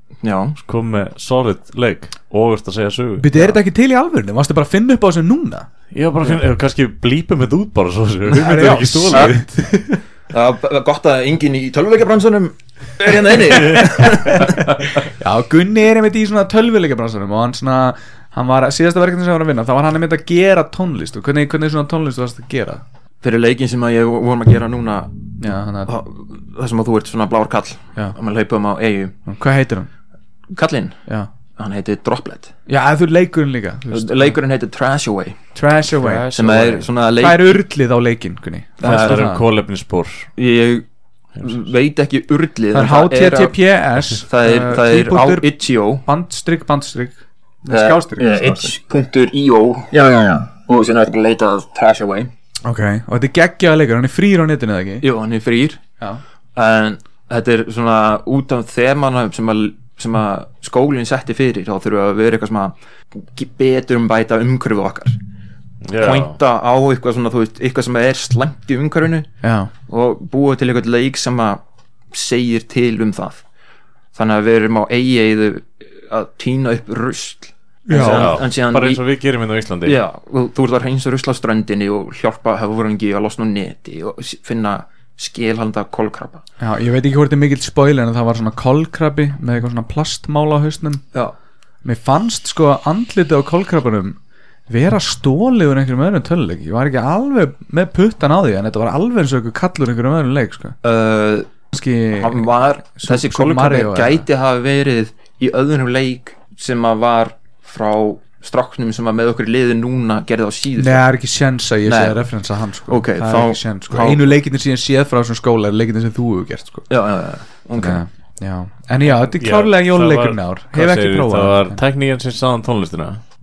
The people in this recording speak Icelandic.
já, kom með solid leik og veist að segja sögu Býttu, er þetta ekki til í alvörinu? Varstu bara að finna upp á þessu núna? Ég var bara að finna, ef kannski blípum þetta út bara svo sem við já, myndum ekki stólið það var gott að enginn í tölvuleikabransunum er hérna inni Já, Gunni er einmitt í svona tölvuleika bransanum og hann svona, hann var, síðasta verkefni sem hann var að vinna, þá var hann einmitt að gera tónlist og hvernig, hvernig svona tónlist varst að gera? fyrir leikin sem að ég vorum að gera núna Já, hann að, þá- það sem að þú ert svona blár kall Já. og maður leipum á eigu hvað heitir hann? kallinn, Já, hann heitir Droplet já, eða þú leikurinn líka, þú veist, leikurinn heitir Trash Away Trash Away, sem er svona leik hvað er urlið á leikinn, Gunni? Það um er eru það. kólefnisspor ég veit ekki urlið Það en er að- HTTPS, það er, uh, það er á tvípunktur, itch.io bandstrykk, bandstrykk, skástrykk, Eh, eh, itch.io já, já, já og síðan er þetta að leita að Trash Away ok, og þetta er geggjaða leikur, hann er frýr á netinu eða ekki? jú, hann er frýr Já, en þetta er svona út af þemana sem að, sem að skólinn setti fyrir þá þurfum við að vera eitthvað sem að betur um bæta umhverfið okkar pointa á eitthvað svona, þú veist, eitthvað sem er slæmt í umhverfinu já, og búa til eitthvað leik sem að segir til um það þannig að við erum á eigiðu að týna upp rusl Já. síðan- en síðan bara í- eins og við gerum hérna á Íslandi Já, og þú ert að reynsa rusla á ströndinni og hjálpa höfurangi að losna úr neti og s- finna skilhalda kolkrabba já, ég veit ekki hvort þetta er mikill spoiler en það var svona kolkrabi með eitthvað svona plastmála á hausnum Já, Mér fannst sko að andlitið á kólkrapunum vera stólið úr einhverjum öðrum töluleik ég var ekki alveg með puttan á því en þetta var alveg eins og einhver kallur einhverjum öðrum leik sko. uh, Kanski, hann var Sú- þessi Super kolkrabbi Mario, eða? gæti hafa verið í öðrum leik sem að var frá stráknum sem að með okkur í liði núna gerði á Nei, síður það er ekki séns að ég sé Nei. að referensa hann sko. Ok, það þá- er ekki séns sko. þá- Einu leikinni sem ég séð frá þessum skóla er leikinni sem þú hefur gert sko. Já, já, já, ok Nei, já. En já, þetta er klárlega jóluleikurinn ár Hef ekki prófað Það var tekníkinn sem sáðan tónlistina